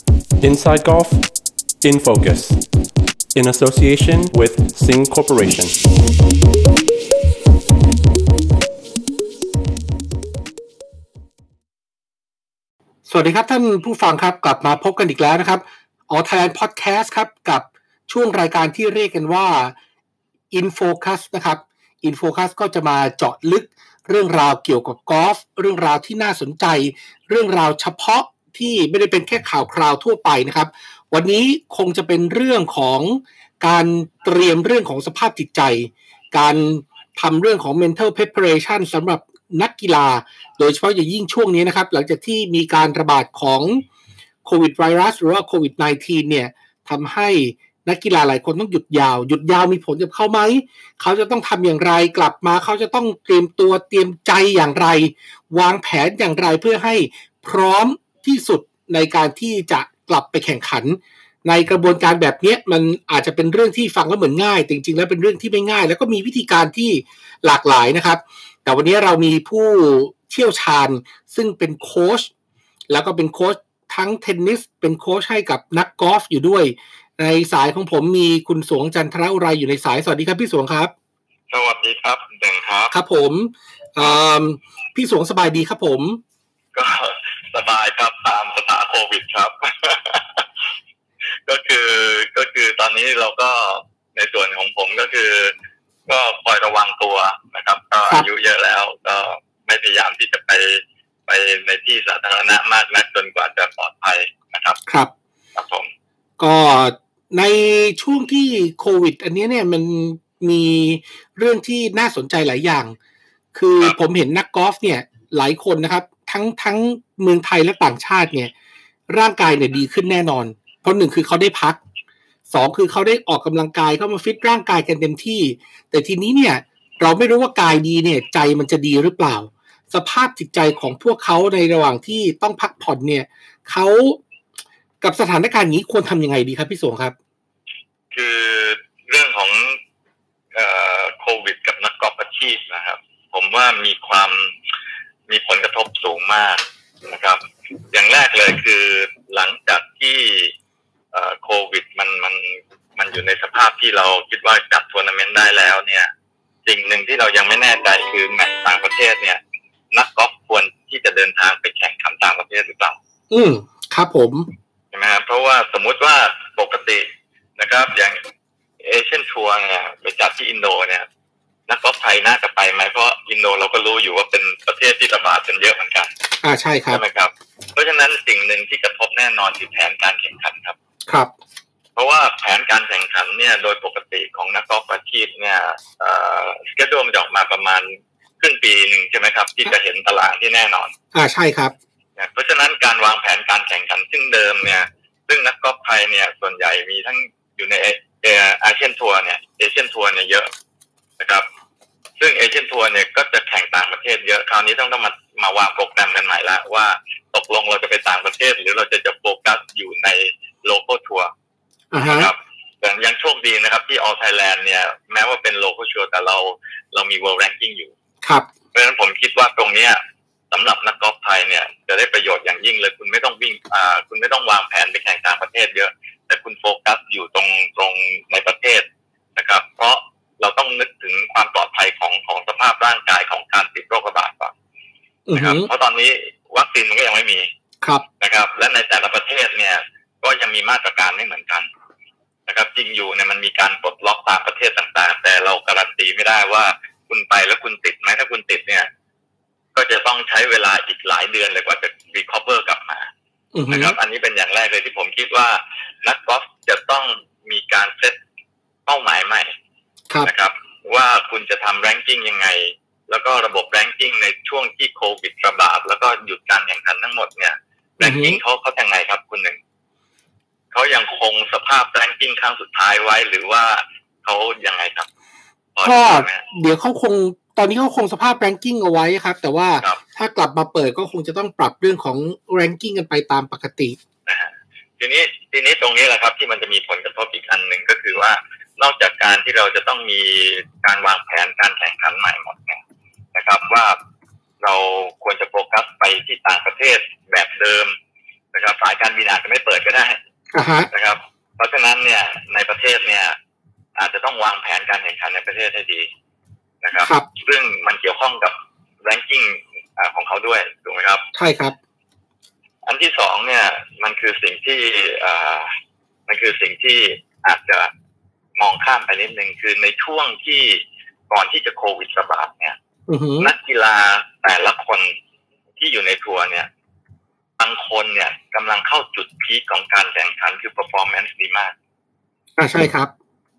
Inside Golf, in focus, in association with Sing Corporation. สวัสดีครับท่านผู้ฟังครับกลับมาพบกันอีกแล้วนะครับออ Thailand Podcast ครับกับช่วงรายการที่เรียกกันว่า InFocus นะครับ InFocus ก็จะมาเจาะลึก เรื่องราวเกี่ยวกับกอล์ฟเรื่องราวที่น่าสนใจ เรื่องราวเฉพาะที่ไม่ได้เป็นแค่ข่าวคราวทั่วไปนะครับ วันนี้คงจะเป็นเรื่องของการเตรียมเรื่องของสภาพจิตใจ การทำเรื่องของ mental preparation สำหรับนักกีฬา โดยเฉพาะอย่างยิ่งช่วงนี้นะครับ หลังจากที่มีการระบาดของโควิดไวรัสหรือว่าโควิด -19 เนี่ยทำให้ นักกีฬาหลายคนต้องหยุดยาว หยุดยาวมีผลกับเขาไหม เขาจะต้องทำอย่างไรกลับมา เขาจะต้องเตรียมตัวเตรียมใจอย่างไร วางแผนอย่างไรเพื่อให้พร้อมที่สุดในการที่จะกลับไปแข่งขัน ในกระบวนการแบบนี้มันอาจจะเป็นเรื่องที่ฟังแล้วเหมือนง่ายแต่จริงๆแล้วเป็นเรื่องที่ไม่ง่าย แล้วก็มีวิธีการที่หลากหลายนะครับ แต่วันนี้เรามีผู้เชี่ยวชาญซึ่งเป็นโค้ชแล้วก็เป็นโค้ชทั้งเทนนิสเป็นโค้ชให้กับนักกอล์ฟอยู่ด้วย ในสายของผมมีคุณสวงจันทรอุไรอยู่ในสายสวัสดีครับพี่สวงครับ สวัสดีครับคุณเด่งครับ ครับผมเอิ่มพี่สวงสบายดีครับผม ก็สบายครับตามสถานโควิดครับ ก็คือก็คือตอนนี้เราก็ในส่วนของผมก็คือ ก็คอยระวังตัวนะครับ ก็อายุเยอะแล้ว ก็ไม่พยายามที่จะไปไปในที่สาธารณะมากนักจนกว่าจะปลอดภัยนะครับ ครับ ครับผมก็ ในช่วงที่โควิด อันนี้เนี่ยมันมีเรื่องที่น่าสนใจหลายอย่าง คือผมเห็นนักกอล์ฟเนี่ยหลายคนนะครับ ทั้งทั้งเมืองไทยและต่างชาติเนี่ย ร่างกายเนี่ยดีขึ้นแน่นอน เพราะหนึ่งคือเขาได้พักสองคือเขาได้ออกกำลังกายเข้ามาฟิตร่างกายกันเต็มที่ แต่ทีนี้เนี่ยเราไม่รู้ว่ากายดีเนี่ยใจมันจะดีหรือเปล่า สภาพจิตใจของพวกเขาในระหว่างที่ต้องพักผ่อนเนี่ยเขา กับสถานการณ์นี้ควรทำยังไงดีครับพี่สวงครับ คือเรื่องของเอ่อโควิด กับนักกอล์ฟอาชีพนะครับ ผมว่ามีความมีผลกระทบสูงมากนะครับ อย่างแรกเลยคือหลังจากที่เอ่อโควิดมันมันมันอยู่ในสภาพที่เราคิดว่าจัดทัวร์นาเมนต์ได้แล้วเนี่ย สิ่งหนึ่งที่เรายังไม่แน่ใจคือแมตช์ต่างประเทศเนี่ย นักกอล์ฟควรที่จะเดินทางไปแข่งขันต่างประเทศหรือเปล่า อืมครับผม ใช่ไหมครับเพราะว่าสมมุติว่าปกตินะครับ อย่างเอเชียนทัวร์เนี่ยไปจัดที่อินโดเนี่ยนักกอล์ฟไทยน่าจะไปไหมเพราะอินโดเราก็รู้อยู่ว่าเป็นประเทศที่ระบาดกันเยอะเหมือนกัน อ่าใช่ครับใช่ไหมครับ เพราะฉะนั้นสิ่งหนึ่งที่กระทบแน่นอนคือแผนการแข่งขันครับ ครับ เพราะว่าแผนการแข่งขันเนี่ยโดยปกติของนักกอล์ฟอาชีพเนี่ยเอ่อสเกจดูมันจะออกมาประมาณครึ่งปีหนึ่งใช่ไหมครับ ที่จะเห็นตารางที่แน่นอน อ่าใช่ครับนะ เพราะฉะนั้นการวางแผนการแข่งขันซึ่งเดิมเนี่ยซึ่งนักกอล์ฟไทยเนี่ยส่วนใหญ่มีทั้งอยู่ในเออาเซียนทัวร์เนี่ยเอเชียนทัวร์เนี่ยเยอะนะครับ ซึ่งเอเชียนทัวร์เนี่ยก็จะแข่งต่างประเทศเยอะคราวนี้ต้องต้องมามาวางโปรแกรมกันใหม่ละว่าตกลงเราจะไปต่างประเทศ หรือเราจะจะโฟกัสอยู่ในโลโก้ทัวร์อ่าฮะนะครับแต่ยังโชคดีนะครับที่ All Thailand เนี่ยแม้ว่าเป็นโลโก้ชัวแต่เราเรามี World Ranking อยู่ครับเพราะฉะนั้นผมคิดว่าตรงเนี้ย สำหรับนักกอล์ฟไทยเนี่ยจะได้ประโยชน์อย่างยิ่งเลย คุณไม่ต้องวิ่งอ่าคุณไม่ต้องวางแผนไปแข่งต่างประเทศเยอะ แต่คุณโฟกัสอยู่ตรงตรงในประเทศนะครับ เพราะเราต้องนึกถึงความปลอดภัยของของสภาพร่างกายของการติดโรคระบาดก่อนอือนะครับฮึเพราะตอนนี้วัคซีนมันก็ยังไม่มีครับนะครับ และในแต่ละประเทศเนี่ย ก็ยังมีมาตรการไม่เหมือนกันนะครับ จริงอยู่เนี่ยมันมีการปลดล็อกตามประเทศต่างๆ แต่เราการันตีไม่ได้ว่าคุณไปแล้วคุณติดไหมถ้าคุณติดเนี่ย ก็จะต้องใช้เวลาอีกหลายเดือนเลยกว่าจะรีคอเ v อร์กลับมาอือฮึนะครับ อันนี้เป็นอย่างแรกเลยที่ผมคิดว่า นักกอล์ฟจะต้องมีการเซตเป้าหมายใหม่ครับนะครับ ว่าคุณจะทำแรงกิ้งยังไง แล้วก็ระบบแรงกิ้งในช่วงที่โควิดระบาดแล้วก็หยุดการแข่งขันทั้งหมดเนี่ยแรงกิ้งเขาเขายังไงครับคุณหนึ่งเขายังคงสภาพแรงกิ้งครั้งสุดท้ายไว้หรือว่าเขายังไงครับพอก็จะรู้ไหมเดี๋ยวเขาคง ตอนนี้เขาคงสภาพแรงกิ้งเอาไว้ครับ แต่ว่าครับถ้ากลับมาเปิดก็คงจะต้องปรับเรื่องของแรงกิ้งกันไปตามปกตินะฮะทีนี้ทีนี้ตรงนี้แหละครับที่มันจะมีผลกระทบอีกอันหนึ่งก็คือว่านอกจากการที่เราจะต้องมีการวางแผนการแข่งขันใหม่หมดเนี่ยนะครับว่าเราควรจะโฟกัสไปที่ต่างประเทศแบบเดิมนะครับสายการบินอาจจะไม่เปิดก็ได้อ่าฮะนะครับ เพราะฉะนั้นเนี่ยในประเทศเนี่ย อาจจะต้องวางแผนการแข่งขันในประเทศให้ดี นะครับครับ ซึ่งมันเกี่ยวข้องกับ ranking อ่าของเขาด้วยถูกไหมครับใช่ครับ อันที่สองเนี่ย มันคือสิ่งที่อ่ามันคือสิ่งที่อาจจะมองข้ามไปนิดนึงคือในช่วงที่ก่อนที่จะโควิดระบาดเนี่ยอือหือนักกีฬาแต่ละคนที่อยู่ในทัวร์เนี่ยบางคนเนี่ยกำลังเข้าจุดพีคของการแข่งขันคือ performance ดีมากอ่าใช่ครับ